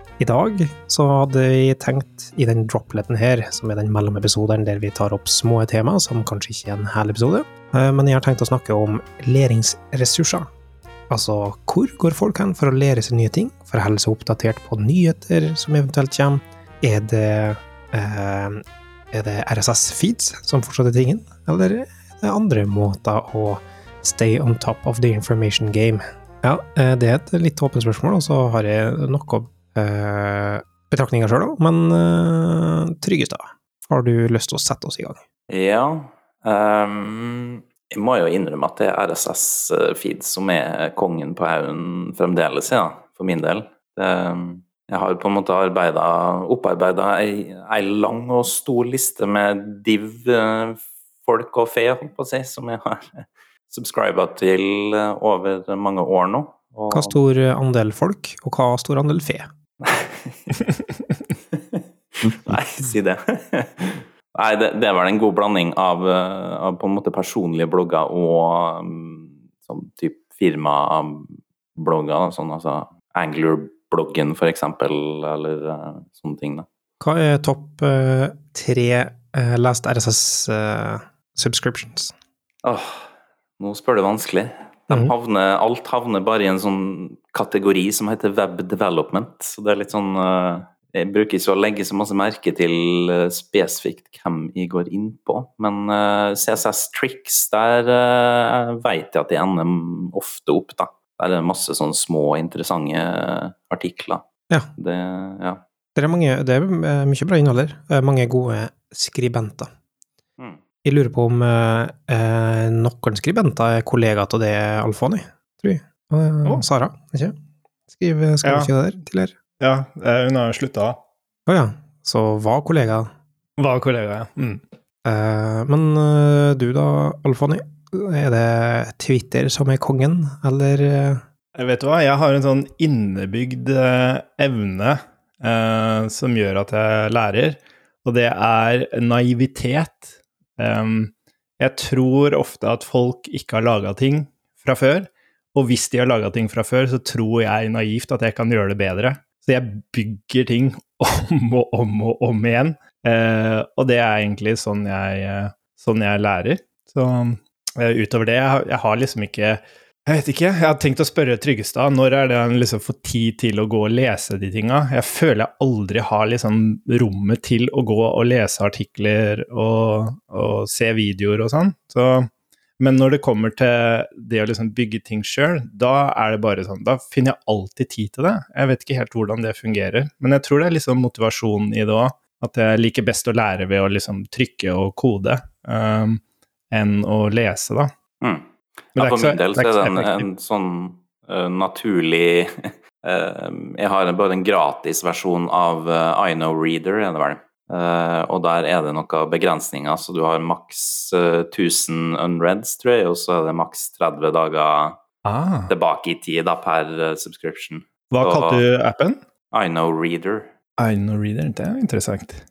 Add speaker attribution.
Speaker 1: I dag så hadde vi tenkt i den dropleten her, som er den mellomepisoden der vi tar opp små tema, som kanskje ikke er en hel episode, uh, men jeg har tenkt å snakke om læringsressurser. Altså, hvor går folk hen for å lære seg nye ting, for å holde seg oppdatert på nyheter som eventuelt kommer? Er det, eh, det RSS-feeds som fortsatt er tingen, eller er det andre måter å stay on top of the information game? Ja, eh, det er et litt åpent spørsmål, og så har jeg noe eh, betraktninger sjøl òg, men eh, Tryggestad, har du lyst til å sette oss i gang?
Speaker 2: Ja. Um jeg må jo innrømme at det er RSS-feed som er kongen på haugen fremdeles, ja, for min del. Det, jeg har på en måte opparbeida ei, ei, lang og stor liste med div-folk og fe, si, som jeg har subscriba til over mange år nå.
Speaker 1: Og... Hva stor andel folk, og hva stor andel fe?
Speaker 2: Nei, si det. Nei, det, det, er vel en god blanding av, eh, av, på en måte personlige blogger og um, sånn type firmablogger. Sånn altså Angler-bloggen, for eksempel, eller uh, sånne ting. da.
Speaker 1: Hva er topp uh, tre uh, last RSS subscriptions?
Speaker 2: Åh, oh, nå spør du vanskelig. Mm. Havner, alt havner bare i en sånn kategori som heter web development. Så det er litt sånn jeg bruker ikke å legge så masse merke til uh, spesifikt hvem jeg går inn på, men eh, CSS Tricks, der uh, vet jeg at de ender ofte opp, da. Der er det masse sånne små, interessante artikler.
Speaker 1: Ja.
Speaker 2: Det, ja.
Speaker 1: det, er, mange, det er mye bra innhold her. Mange gode skribenter. Mm. Jeg lurer på om eh, noen skribenter er kollegaer til det Alfoni, tror jeg. Og, oh. Sara, ikke? Skriver, skriver ja. ikke det der tidligere?
Speaker 3: Ja, eh, hun har slutta.
Speaker 1: Å oh, ja. Så var kollega?
Speaker 3: Var kollega, ja. Mm.
Speaker 1: Eh, men eh, du da, Alfoni? Er det Twitter som er kongen, eller? Eh?
Speaker 3: Vet du hva, jeg har en sånn innebygd evne eh, som gjør at jeg lærer, og det er naivitet. Um, jeg tror ofte at folk ikke har laga ting fra før, og hvis de har laga ting fra før, så tror jeg naivt at jeg kan gjøre det bedre. Så jeg bygger ting om og om og om igjen. Eh, og det er egentlig sånn jeg, eh, sånn jeg lærer. Så eh, utover det, jeg, jeg, har liksom ikke Jeg vet ikke, jeg har tenkt å spørre Tryggestad når er det han liksom får tid til å gå og lese de tinga. Jeg føler jeg aldri har liksom rommet til å gå og lese artikler og, og se videoer og sånn. Så men når det kommer til det å liksom bygge ting sjøl, da er det bare sånn Da finner jeg alltid tid til det. Jeg vet ikke helt hvordan det fungerer, men jeg tror det er liksom motivasjonen i det òg. At jeg liker best å lære ved å liksom trykke og kode um, enn å lese, da.
Speaker 2: Mm. Ja, for min del så er det en, en sånn uh, naturlig uh, Jeg har bare en gratis versjon av uh, I know Reader, er det vel. Uh, og der er det noen begrensninger, så du har maks uh, 1000 unreads, tror jeg, og så er det maks 30 dager ah. tilbake i tid da, per uh, subscription.
Speaker 3: Hva så, kalte du appen?
Speaker 2: I know Reader.
Speaker 3: I know Reader, det er interessant.